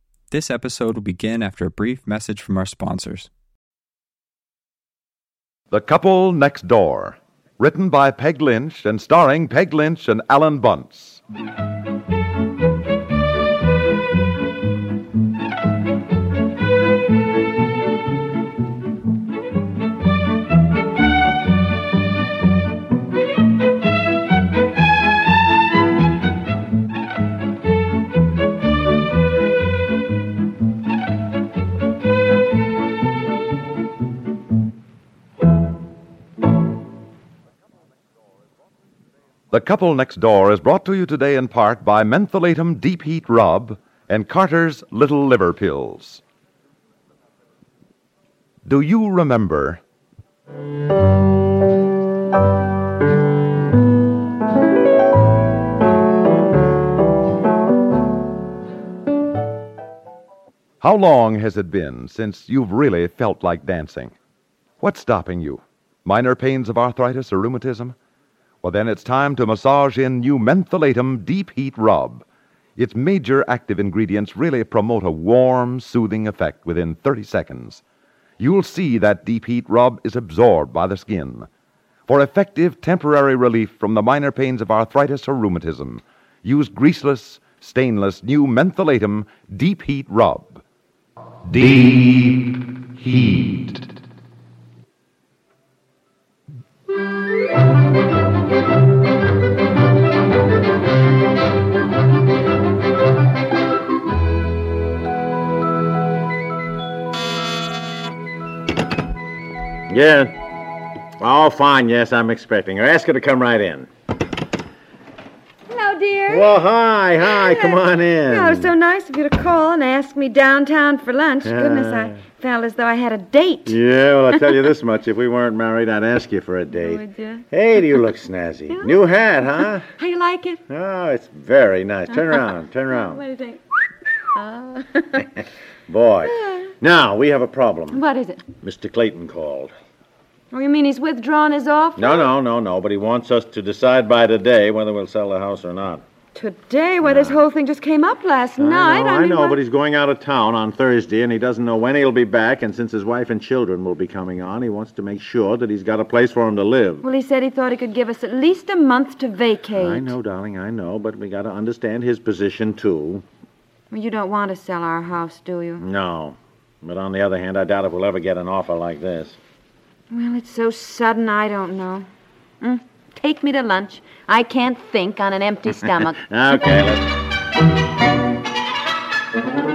This episode will begin after a brief message from our sponsors. The Couple Next Door, written by Peg Lynch and starring Peg Lynch and Alan Bunce. The Couple Next Door is brought to you today in part by Mentholatum Deep Heat Rub and Carter's Little Liver Pills. Do you remember? How long has it been since you've really felt like dancing? What's stopping you? Minor pains of arthritis or rheumatism? Well, then it's time to massage in new mentholatum deep heat rub. Its major active ingredients really promote a warm, soothing effect within 30 seconds. You'll see that deep heat rub is absorbed by the skin. For effective temporary relief from the minor pains of arthritis or rheumatism, use greaseless, stainless new mentholatum deep heat rub. Deep heat. Yeah. Oh, fine. Yes, I'm expecting her. Ask her to come right in. Hello, dear. Well, hi, hi. Come on in. Oh, it was so nice of you to call and ask me downtown for lunch. Goodness, I felt as though I had a date. Yeah, well, I'll tell you this much. If we weren't married, I'd ask you for a date. Would you? Hey, do you look snazzy? New hat, huh? How you like it? Oh, it's very nice. Turn around, turn What around. do you think? Oh. Boy. Now, we have a problem. what is it? Mr. Clayton called. Oh, you mean he's withdrawn his offer? No, no, no, no, but he wants us to decide by today whether we'll sell the house or not. Today? Why, this whole thing just came up last I night. know, I mean, know why- but he's going out of town on Thursday, and he doesn't know when he'll be back. And since his wife and children will be coming on, he wants to make sure that he's got a place for him to live. Well, he said he thought he could give us at least a month to vacate. I know, darling, I know, but we got to understand his position, too. Well, you don't want to sell our house, do you? No. But on the other hand, I doubt if we'll ever get an offer like this. Well, it's so sudden, I don't know. Mm, Take me to lunch. I can't think on an empty stomach. Okay, let's.